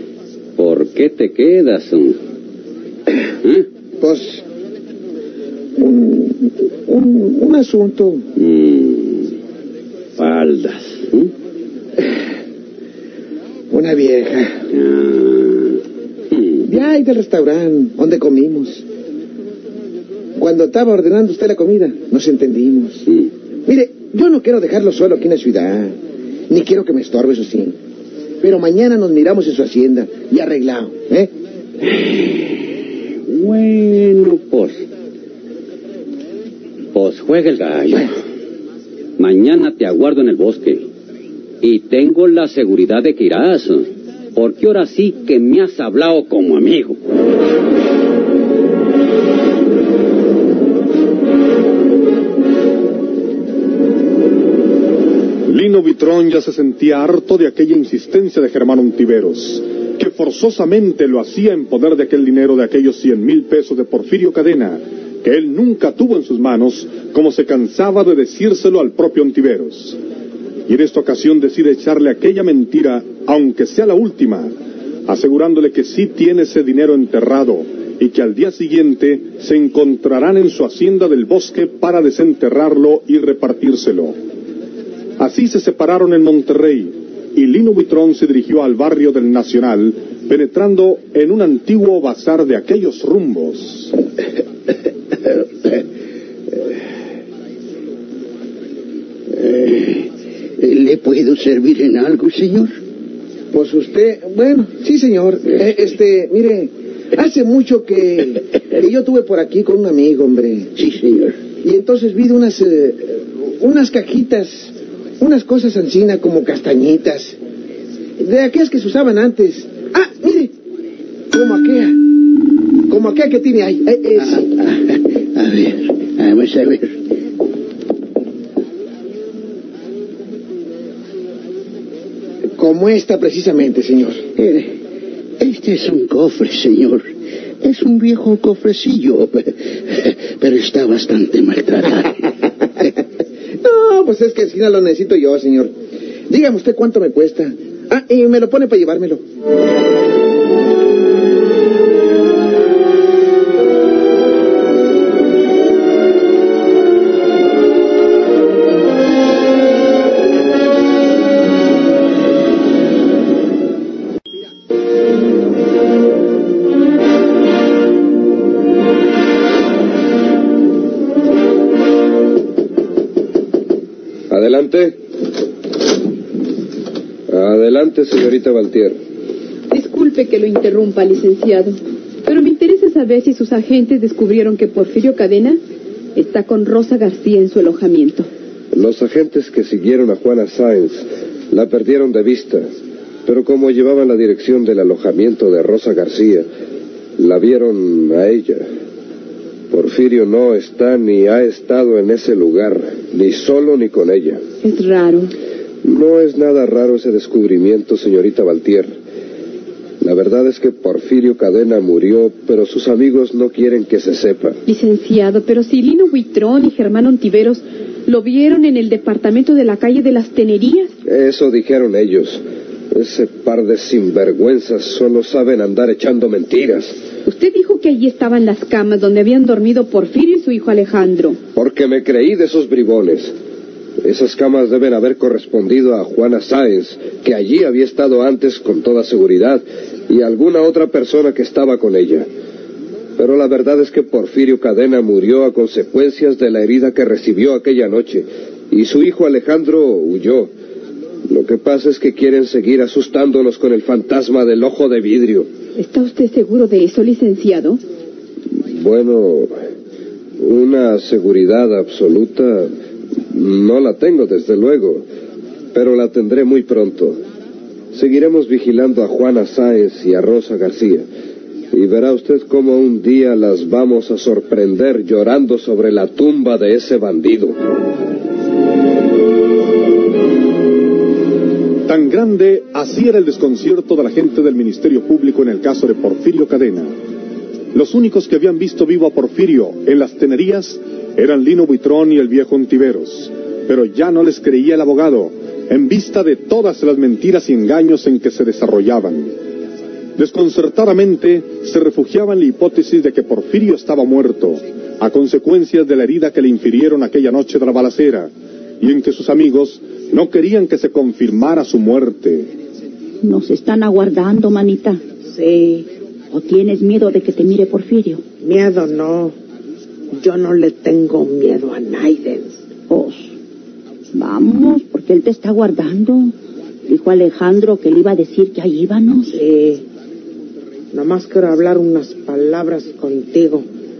¿Por qué te quedas? ¿Eh? Pues, un, un, un asunto. Mm, faldas. ¿eh? Una vieja. Ah, mm, De ahí del restaurante donde comimos. Cuando estaba ordenando usted la comida, nos entendimos. mm. Mire, yo no quiero dejarlo solo aquí en la ciudad. Ni quiero que me estorbe, eso sí. Pero mañana nos miramos en su hacienda y arreglado, ¿eh? Bueno, pues. Pues juega el gallo. Mañana te aguardo en el bosque. Y tengo la seguridad de que irás. Porque ahora sí que me has hablado como amigo. Lino Vitrón ya se sentía harto de aquella insistencia de Germán Ontiveros, que forzosamente lo hacía en poder de aquel dinero de aquellos cien mil pesos de Porfirio Cadena, que él nunca tuvo en sus manos, como se cansaba de decírselo al propio Ontiveros. Y en esta ocasión decide echarle aquella mentira, aunque sea la última, asegurándole que sí tiene ese dinero enterrado y que al día siguiente se encontrarán en su hacienda del bosque para desenterrarlo y repartírselo. Así se separaron en Monterrey y Lino Buitrón se dirigió al barrio del Nacional, penetrando en un antiguo bazar de aquellos rumbos. ¿Le puedo servir en algo, señor? Pues usted, bueno, sí señor, Eh, este, mire, hace mucho que, que yo tuve por aquí con un amigo, hombre. Sí, señor. Y entonces vi de unas, eh, unas cajitas, unas cosas encina como castañitas, de aquellas que se usaban antes. Ah, mire, como aquella, como aquella que tiene ahí. eh, esa. Ah, a ver, vamos a ver. Como esta precisamente, señor. Este es un cofre, señor. Es un viejo cofrecillo, pero está bastante maltratado. No, pues es que al final lo necesito yo, señor. Dígame usted cuánto me cuesta. Ah, y me lo pone para llevármelo. Señorita Valtier. Disculpe que lo interrumpa, licenciado, pero me interesa saber si sus agentes descubrieron que Porfirio Cadena está con Rosa García en su alojamiento. Los agentes que siguieron a Juana Sáenz la perdieron de vista, pero como llevaban la dirección del alojamiento de Rosa García, la vieron a ella. Porfirio no está ni ha estado en ese lugar, ni solo ni con ella. Es raro. No es nada raro ese descubrimiento, señorita Valtier. La verdad es que Porfirio Cadena murió, pero sus amigos no quieren que se sepa. Licenciado, pero si Lino Buitrón y Germán Ontiveros lo vieron en el departamento de la calle de las Tenerías. Eso dijeron ellos. Ese par de sinvergüenzas solo saben andar echando mentiras. Usted dijo que allí estaban las camas donde habían dormido Porfirio y su hijo Alejandro. Porque me creí de esos bribones. Esas camas deben haber correspondido a Juana Sáenz, que allí había estado antes con toda seguridad, y a alguna otra persona que estaba con ella. Pero la verdad es que Porfirio Cadena murió a consecuencias de la herida que recibió aquella noche, y su hijo Alejandro huyó. Lo que pasa es que quieren seguir asustándonos con el fantasma del ojo de vidrio. ¿Está usted seguro de eso, licenciado? Bueno, una seguridad absoluta no la tengo, desde luego, pero la tendré muy pronto. Seguiremos vigilando a Juana Sáenz y a Rosa García. Y verá usted cómo un día las vamos a sorprender llorando sobre la tumba de ese bandido. Tan grande, así era el desconcierto de la gente del Ministerio Público en el caso de Porfirio Cadena. Los únicos que habían visto vivo a Porfirio en las tenerías eran Lino Buitrón y el viejo Ontiveros, pero ya no les creía el abogado, en vista de todas las mentiras y engaños en que se desarrollaban. Desconcertadamente se refugiaba en la hipótesis de que Porfirio estaba muerto, a consecuencias de la herida que le infirieron aquella noche de la balacera, y en que sus amigos no querían que se confirmara su muerte. Nos están aguardando, manita. Sí, ¿O tienes miedo de que te mire Porfirio? miedo no. Yo no le tengo miedo a Naiden. Pues, vamos, porque él te está guardando. Dijo Alejandro que le iba a decir que ahí íbamos. Sí. Nomás quiero hablar unas palabras contigo.